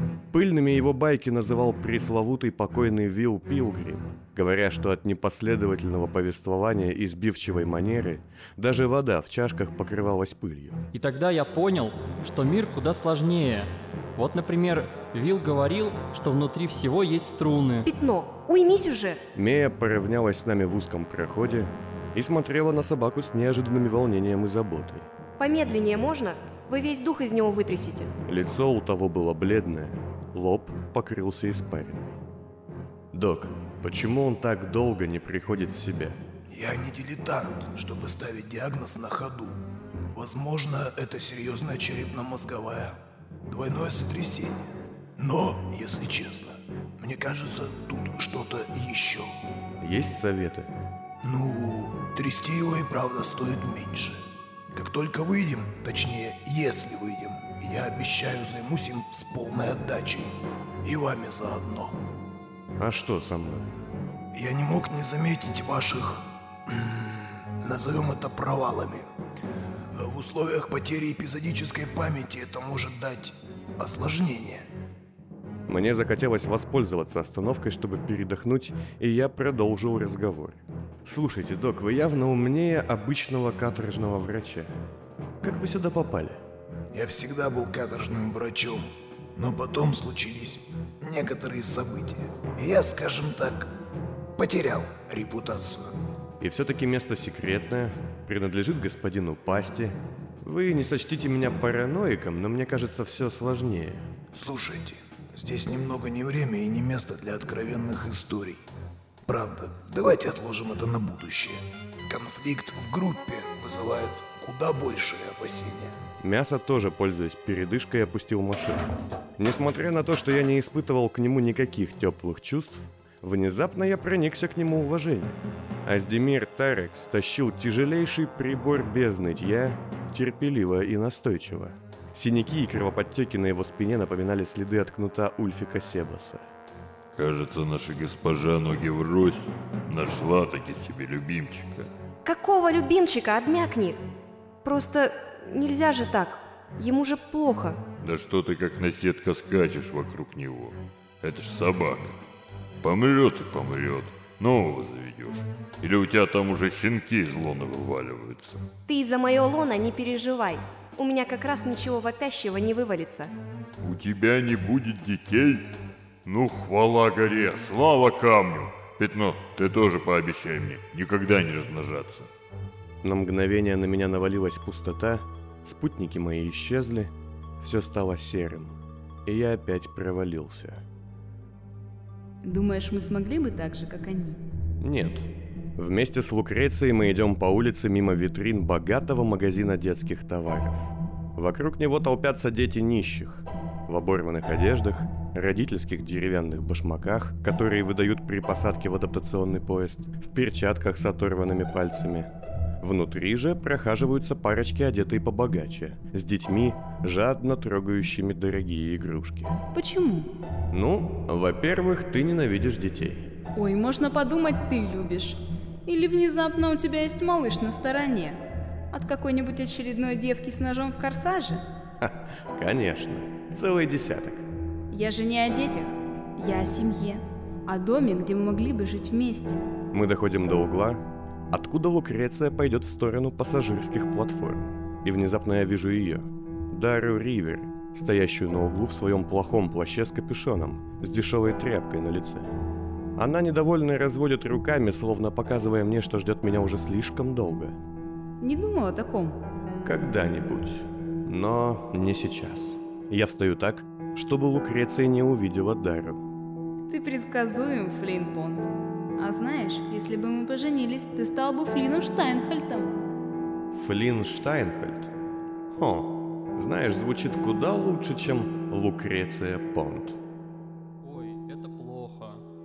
Пыльными его байки называл пресловутый покойный Вилл Пилгрим, говоря, что от непоследовательного повествования и сбивчивой манеры даже вода в чашках покрывалась пылью. И тогда я понял, что мир куда сложнее. Вот, например, Вилл говорил, что внутри всего есть струны. Пятно, уймись уже. Мея поравнялась с нами в узком проходе и смотрела на собаку с неожиданным волнением и заботой. Помедленнее можно? Вы весь дух из него вытрясите. Лицо у того было бледное, лоб покрылся испариной. «Док, почему он так долго не приходит в себя?» Я не дилетант, чтобы ставить диагноз на ходу. Возможно, это серьезная черепно-мозговая. Двойное сотрясение. Но, если честно, мне кажется, тут что-то еще. Есть советы? Ну, трясти его и правда стоит меньше. Как только выйдем, точнее, если выйдем, я обещаю займусь им с полной отдачей. И вами заодно. А что со мной? Я не мог не заметить ваших, назовем это провалами. В условиях потери эпизодической памяти это может дать осложнение. Мне захотелось воспользоваться остановкой, чтобы передохнуть, и я продолжил разговор. Слушайте, док, вы явно умнее обычного каторжного врача. Как вы сюда попали? Я всегда был каторжным врачом, но потом случились некоторые события. Я, скажем так, потерял репутацию. И все-таки место секретное, принадлежит господину Пасти. Вы не сочтите меня параноиком, но мне кажется, все сложнее. Слушайте, здесь немного не время и не место для откровенных историй. Правда, давайте отложим это на будущее. Конфликт в группе вызывает куда большие опасения. Мясо тоже, пользуясь передышкой, опустил машину. Несмотря на то, что я не испытывал к нему никаких теплых чувств, внезапно я проникся к нему уважением. Аздемир Тарекс тащил тяжелейший прибор без нытья, терпеливо и настойчиво. Синяки и кровоподтеки на его спине напоминали следы от кнута Ульфика Себаса. Кажется, наша госпожа ноги врозь нашла таки себе любимчика. Какого любимчика? Обмякни. Просто нельзя же так. Ему же плохо. Да что ты как наседка скачешь вокруг него? Это ж собака. Помрет и помрет. Нового заведешь. Или у тебя там уже щенки из лона вываливаются. Ты за мое лоно не переживай. У меня как раз ничего вопящего не вывалится. У тебя не будет детей? Ну, хвала горе, слава камню. Пятно, ты тоже пообещай мне никогда не размножаться. На мгновение на меня навалилась пустота, спутники мои исчезли, все стало серым, и я опять провалился. Думаешь, мы смогли бы так же, как они? Нет. Вместе с Лукрецией мы идем по улице мимо витрин богатого магазина детских товаров. Вокруг него толпятся дети нищих. В оборванных одеждах, родительских деревянных башмаках, которые выдают при посадке в адаптационный поезд, в перчатках с оторванными пальцами. Внутри же прохаживаются парочки, одетые побогаче, с детьми, жадно трогающими дорогие игрушки. Почему? Ну, во-первых, ты ненавидишь детей. Ой, можно подумать, ты любишь. Или внезапно у тебя есть малыш на стороне. От какой-нибудь очередной девки с ножом в корсаже? Ха, конечно, целый десяток. Я же не о детях. Я о семье. О доме, где мы могли бы жить вместе. Мы доходим до угла, откуда Лукреция пойдет в сторону пассажирских платформ. И внезапно я вижу ее. Дару Ривер, стоящую на углу в своем плохом плаще с капюшоном, с дешевой тряпкой на лице. Она недовольно разводит руками, словно показывая мне, что ждет меня уже слишком долго. Не думал о таком. Когда-нибудь. Но не сейчас. Я встаю так, чтобы Лукреция не увидела Дару. Ты предсказуем, Флинн Понт. А знаешь, если бы мы поженились, ты стал бы Флином Штайнхальтом. Флинн Штайнхальд? Хо, знаешь, звучит куда лучше, чем Лукреция Понт. Ой, это плохо.